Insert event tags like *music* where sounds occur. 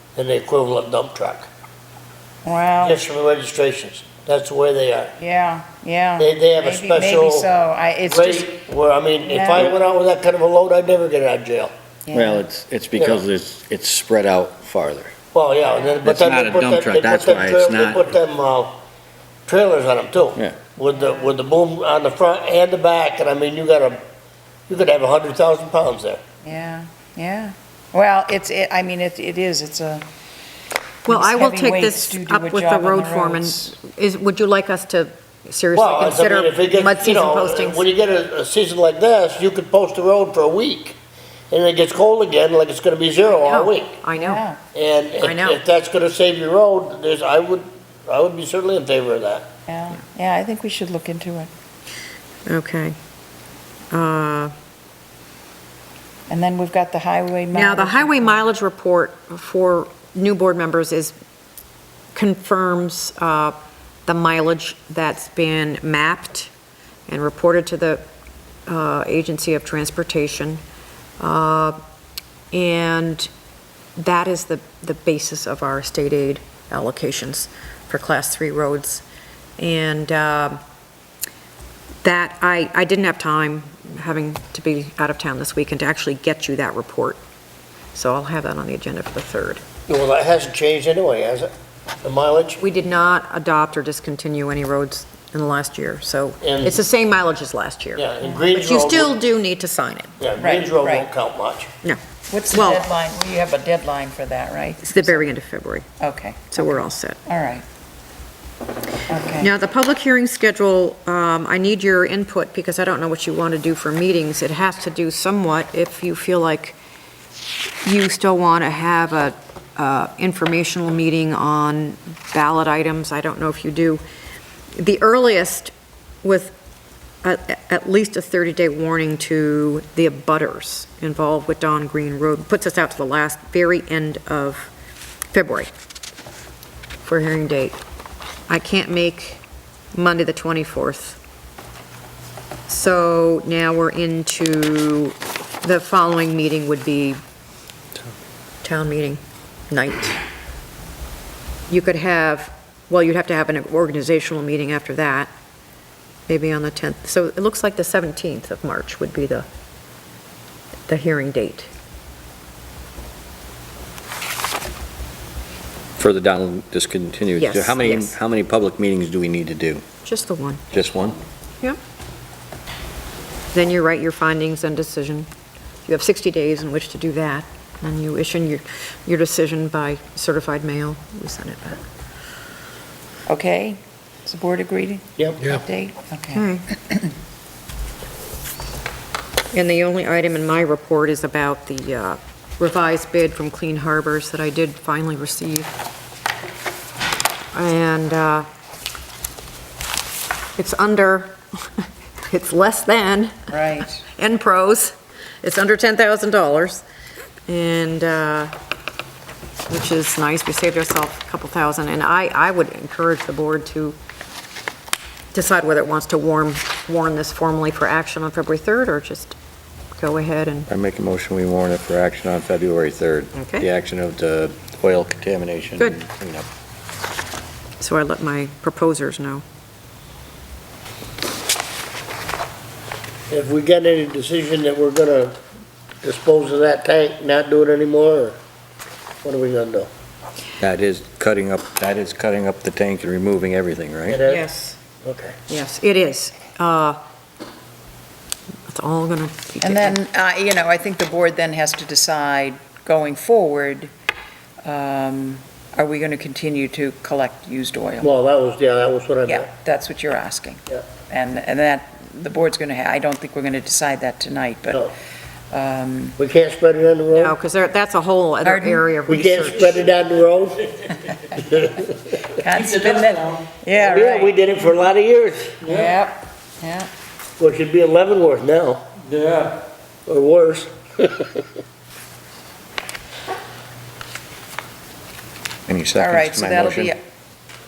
than the equivalent dump truck, wow, just from the registrations. That's the way they are. yeah, yeah. They- they have a Oh. Maybe- Maybe special so, I, it's just, Rate, where, I mean, if Yeah. I went out with that kind of a load, I'd never get out of jail. Well, yeah, it's, it's because it's, it's spread out farther. Well, yeah, and then, but That's then not they a put dump them, truck, they put that's why them, it's trail- they not. put them, uh, trailers on them too. Yeah. With the, with the boom on the front and the back, and I mean, you gotta, you could have a hundred thousand pounds there. yeah, yeah. Well, it's, it, I mean, it, it is, it's a. Well, these I will heavy take weights this do do up a with job the on road foreman. roads. Is, would you like us to seriously Well, I mean, consider if it gets- mud you season know, When postings? you get a, a season like this, you could post the road for a week, and it gets cold again, like it's gonna be zero all No, week. Oh, I know. Yeah, And I know. if, if that's gonna save your road, there's, I would, I would be certainly in favor of that. yeah, yeah, I think we should look into it. Okay. Uh, And then we've got the highway. Now, the mileage. highway mileage report for new board members is, confirms uh, the mileage that's been mapped and reported to the uh, Agency of Transportation. Uh, And that is the, the basis of our state aid allocations for Class 3 roads. And um, that, I, I didn't have time, having to be out of town this weekend, to actually get you that report. So I'll have that on the agenda for the 3rd. Well, that hasn't changed anyway, has it? The mileage? We did not adopt or discontinue any roads in the last year, so And- it's the same mileage as last year. Yeah, and Greens But you Road, still won't- do need to sign it. yeah, Right, Greens Road right. won't count much. What's the well- deadline? We have a deadline for that, right? It's the very end of February, Okay, so we're all set. all right. Okay, Now, the public hearing schedule, um, I need your input because I don't know what you want to do for meetings. It has to do somewhat if you feel like you still want to have a uh, informational meeting on ballot items. I don't know if you do. The earliest with a- at least a 30-day warning to the abutters involved with Don Green Road puts us out to the last, very end of February for hearing date. I can't make Monday, the 24th. So now we're into, the following meeting would be town meeting night. You could have, well, you'd have to have an organizational meeting after that, maybe on the 10th. So it looks like the 17th of March would be the, the hearing date. Further down, discontinued. So Yes, How many, yes. how many public meetings do we need to do? Just the one. Just one? Then you write your findings and decision. You have 60 days in which to do that, and you issue your, your decision by certified mail. We send it back. okay. Is the board agreed? Yep. Update? Hmm. Okay. Okay. And the only item in my report is about the uh, revised bid from Clean Harbors that I did finally receive. And uh, it's under, *laughs* it's less than Right. and pros. It's under $10,000, and, uh, which is nice, we saved ourselves a couple thousand, and I, I would encourage the board to decide whether it wants to warn, warn this formally for action on February 3rd, or just go ahead and, I make a motion, we warn it for action on February 3rd. Okay. The action of the oil contamination. Good. cleanup. so I let my proposers know. If we get any decision that we're gonna dispose of that tank, not do it anymore, or what are we gonna do? That is cutting up, that is cutting up the tank and removing everything, It right? is? Yes. Okay. Yes, it is. Uh, It's all gonna be. And then, uh, you know, I think the board then has to decide, going forward, um, are we going to continue to collect used oil? Well, that was, yeah, that was what I meant. Yeah, that's what you're asking. Yeah. And, and that, the board's going to, I don't think we're going to decide that tonight, but, No. um, We can't spread it on the No, road? because that's a whole other Pardon? area of We can't research. spread it on the road? God's been that- Yeah, Yeah, we right. did it for a lot of years. Yep, yep. Well, it should be in Leavenworth now, Yeah, or worse. Any All right, seconds to so my that'll be motion?